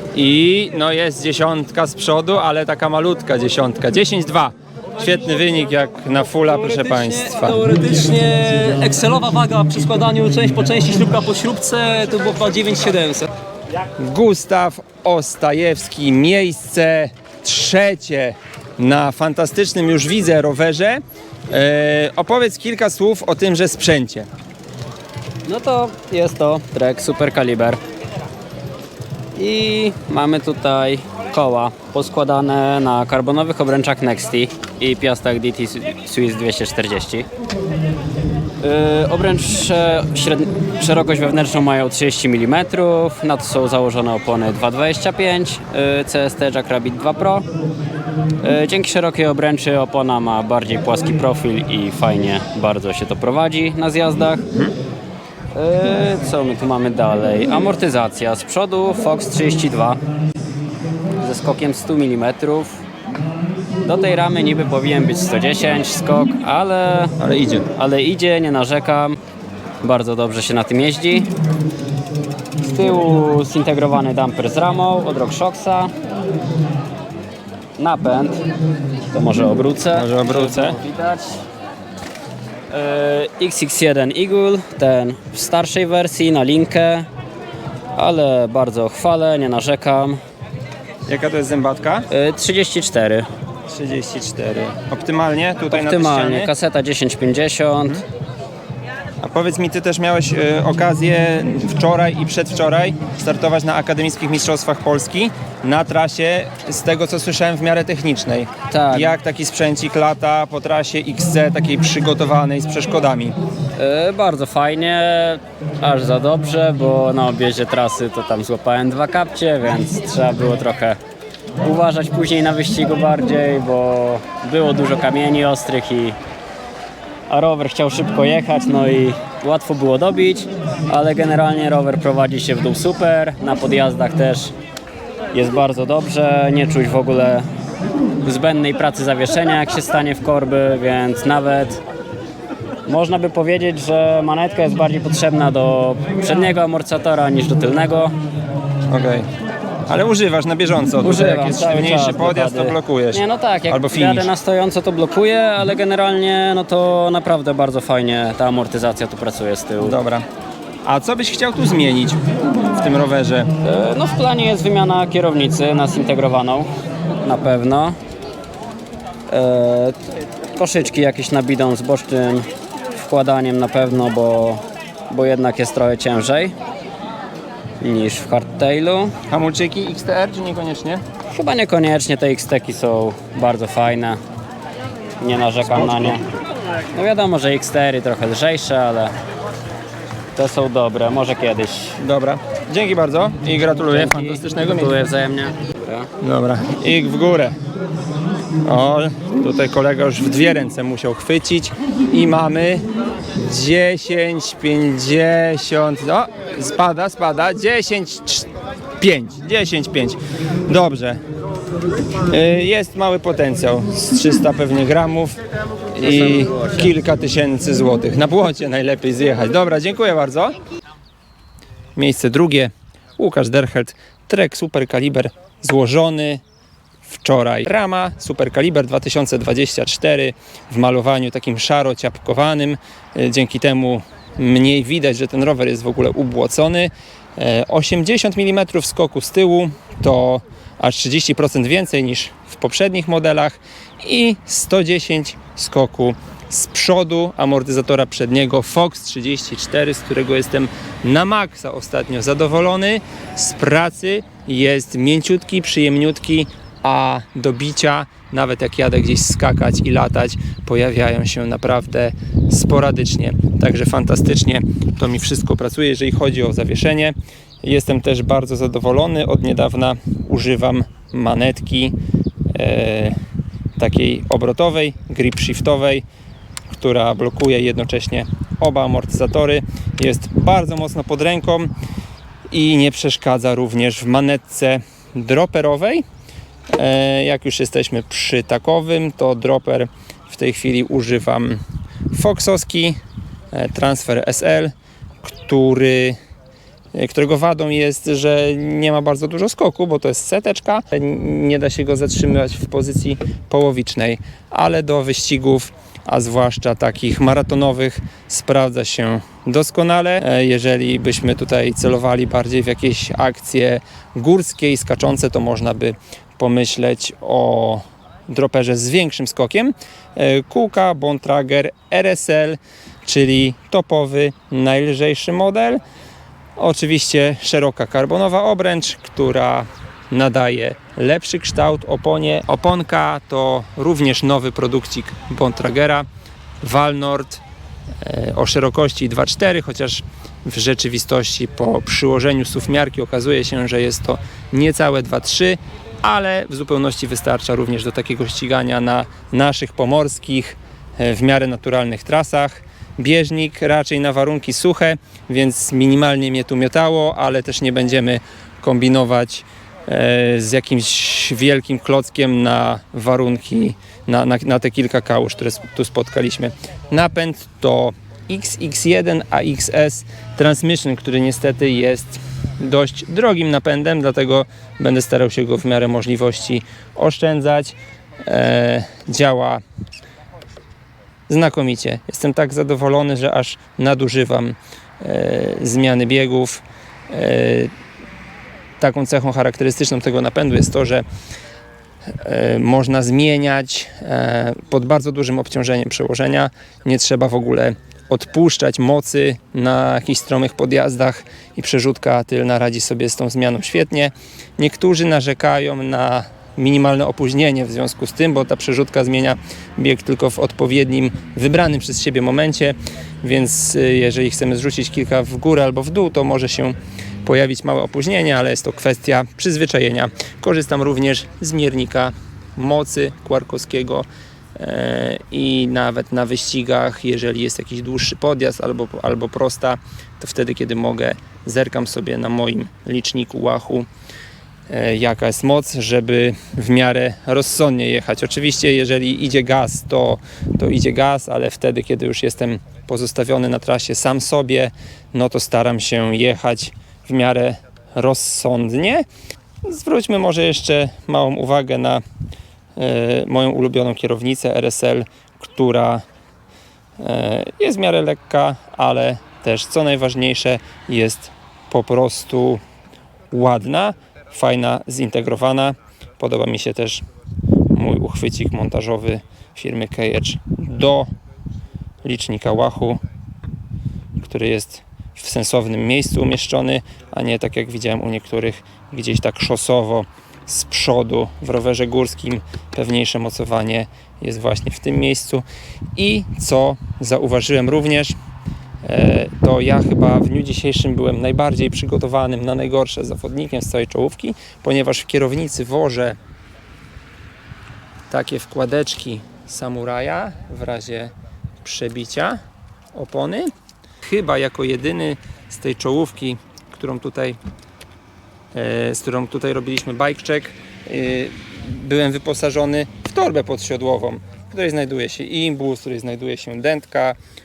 I no jest dziesiątka z przodu, ale taka malutka dziesiątka. 10-2. Świetny wynik jak na fulla, proszę Państwa. Teoretycznie Excelowa waga przy składaniu część po części, śrubka po śrubce to było chyba 9700. Gustaw Ostajewski, miejsce trzecie na fantastycznym już widzę rowerze. E, opowiedz kilka słów o tymże sprzęcie. No to jest to Trek Super Kaliber. I mamy tutaj koła poskładane na karbonowych obręczach Nexty i piastach DT Swiss 240. Yy, obręcze szerokość wewnętrzną mają 30 mm, na to są założone opony 2,25 yy, CST Jackrabbit 2 Pro. Yy, dzięki szerokiej obręczy opona ma bardziej płaski profil i fajnie bardzo się to prowadzi na zjazdach. Yy, co my tu mamy dalej? Amortyzacja. Z przodu Fox 32 ze skokiem 100 mm. Do tej ramy niby powinien być 110 skok, ale, Ale idzie. ale idzie, nie narzekam. Bardzo dobrze się na tym jeździ. Z tyłu zintegrowany damper z ramą od RockShoxa. Napęd. To może obrócę. Może obrócę. Widać. Yy, XX1 Eagle, ten w starszej wersji na linkę, ale bardzo chwalę, nie narzekam. Jaka to jest zębatka? Yy, 34. 34. Optymalnie tutaj na Optymalnie, ścianie? kaseta 1050. A powiedz mi, ty też miałeś e, okazję wczoraj i przedwczoraj startować na Akademickich Mistrzostwach Polski na trasie, z tego co słyszałem, w miarę technicznej. Tak. Jak taki sprzęcik lata po trasie XC, takiej przygotowanej z przeszkodami? Yy, bardzo fajnie, aż za dobrze, bo na objeździe trasy to tam złapałem dwa kapcie, więc trzeba było trochę uważać później na wyścigu bardziej, bo było dużo kamieni ostrych i a rower chciał szybko jechać, no i łatwo było dobić, ale generalnie rower prowadzi się w dół super, na podjazdach też jest bardzo dobrze, nie czuć w ogóle zbędnej pracy zawieszenia jak się stanie w korby, więc nawet można by powiedzieć, że manetka jest bardziej potrzebna do przedniego amortyzatora niż do tylnego. Okej. Ale używasz na bieżąco. Tutaj Używam jak jest cały czas podjazd, to blokady. blokujesz. Nie, no tak, jak Albo jadę finish. na stojąco to blokuję, ale generalnie no to naprawdę bardzo fajnie ta amortyzacja tu pracuje z tyłu. Dobra. A co byś chciał tu zmienić w tym rowerze? E, No w planie jest wymiana kierownicy na zintegrowaną, na pewno. E, koszyczki jakieś na bidon z bocznym wkładaniem na pewno, bo, bo jednak jest trochę ciężej niż w hardtailu. Hamulczyki XTR czy niekoniecznie? Chyba niekoniecznie te X-Teki są bardzo fajne. Nie narzekam na nie. No wiadomo, że X4 trochę lżejsze, ale te są dobre. Może kiedyś. Dobra. Dzięki bardzo i gratuluję. Fantastycznego Dziękuję miejsca. wzajemnie. Dobra. Dobra. I w górę. O, tutaj kolega już w dwie ręce musiał chwycić i mamy 10, 50, o, spada, spada, 10, 5, 10, 5. Dobrze. Y, Jest mały potencjał, z 300 pewnie gramów i kilka tysięcy złotych. Na błocie najlepiej zjechać. Dobra, dziękuję bardzo. Miejsce drugie, Łukasz Derchelt, Trek Super Kaliber złożony wczoraj. Rama Super Kaliber 2024 w malowaniu takim szaro-ciapkowanym. Y, Dzięki temu mniej widać, że ten rower jest w ogóle ubłocony. E, 80 mm skoku z tyłu to aż 30% więcej niż w poprzednich modelach i 110 skoku z przodu amortyzatora przedniego Fox 34, z którego jestem na maksa ostatnio zadowolony. Z pracy jest mięciutki, przyjemniutki, a do bicia, nawet jak jadę gdzieś skakać i latać, pojawiają się naprawdę sporadycznie. Także fantastycznie to mi wszystko pracuje, jeżeli chodzi o zawieszenie. Jestem też bardzo zadowolony. Od niedawna używam manetki e, takiej obrotowej, grip shiftowej, która blokuje jednocześnie oba amortyzatory. Jest bardzo mocno pod ręką i nie przeszkadza również w manetce droperowej. E, Jak już jesteśmy przy takowym, to dropper w tej chwili używam Foxowski e, Transfer SL, który e, którego wadą jest, że nie ma bardzo dużo skoku, bo to jest seteczka. Nie da się go zatrzymywać w pozycji połowicznej, ale do wyścigów, a zwłaszcza takich maratonowych, sprawdza się doskonale. Jeżeli byśmy tutaj celowali bardziej w jakieś akcje górskie i skaczące, to można by pomyśleć o droperze z większym skokiem. E, Kółka Bontrager RSL, czyli topowy, najlżejszy model. Oczywiście szeroka karbonowa obręcz, która nadaje lepszy kształt oponie. Oponka to również nowy produkcik Bontragera Valnord e, o szerokości 2,4, chociaż w rzeczywistości po przyłożeniu suwmiarki okazuje się, że jest to niecałe 2,3, ale w zupełności wystarcza również do takiego ścigania na naszych pomorskich, e, w miarę naturalnych trasach. Bieżnik raczej na warunki suche, więc minimalnie mnie tu miotało, ale też nie będziemy kombinować e, z jakimś wielkim klockiem na warunki, na, na, na te kilka kałuż, które tu spotkaliśmy. Napęd to XX1 AXS Transmission, który niestety jest dość drogim napędem, dlatego będę starał się go w miarę możliwości oszczędzać. E, działa znakomicie. Jestem tak zadowolony, że aż nadużywam e, zmiany biegów. E, taką cechą charakterystyczną tego napędu jest to, że e, można zmieniać e, pod bardzo dużym obciążeniem przełożenia. Nie trzeba w ogóle odpuszczać mocy na jakichś stromych podjazdach i przerzutka tylna radzi sobie z tą zmianą świetnie. Niektórzy narzekają na minimalne opóźnienie w związku z tym, bo ta przerzutka zmienia bieg tylko w odpowiednim, wybranym przez siebie momencie, więc y, jeżeli chcemy zrzucić kilka w górę albo w dół, to może się pojawić małe opóźnienie, ale jest to kwestia przyzwyczajenia. Korzystam również z miernika mocy Kwarkowskiego i nawet na wyścigach, jeżeli jest jakiś dłuższy podjazd albo, albo prosta, to wtedy, kiedy mogę, zerkam sobie na moim liczniku łachu, e, jaka jest moc, żeby w miarę rozsądnie jechać. Oczywiście, jeżeli idzie gaz, to, to idzie gaz, ale wtedy, kiedy już jestem pozostawiony na trasie sam sobie, no to staram się jechać w miarę rozsądnie. Zwróćmy może jeszcze małą uwagę na e, moją ulubioną kierownicę RSL, która e, jest w miarę lekka, ale też co najważniejsze jest po prostu ładna, fajna, zintegrowana. Podoba mi się też mój uchwycik montażowy firmy KH do licznika łachu, który jest w sensownym miejscu umieszczony, a nie tak jak widziałem u niektórych gdzieś tak szosowo z przodu w rowerze górskim pewniejsze mocowanie jest właśnie w tym miejscu i co zauważyłem również e, to ja chyba w dniu dzisiejszym byłem najbardziej przygotowanym na najgorsze zawodnikiem z całej czołówki, ponieważ w kierownicy wożę takie wkładeczki samuraja w razie przebicia opony. Chyba jako jedyny z tej czołówki, którą tutaj, z którą tutaj robiliśmy bike check, e, byłem wyposażony w torbę podsiodłową, w której znajduje się imbus, w której znajduje się dętka,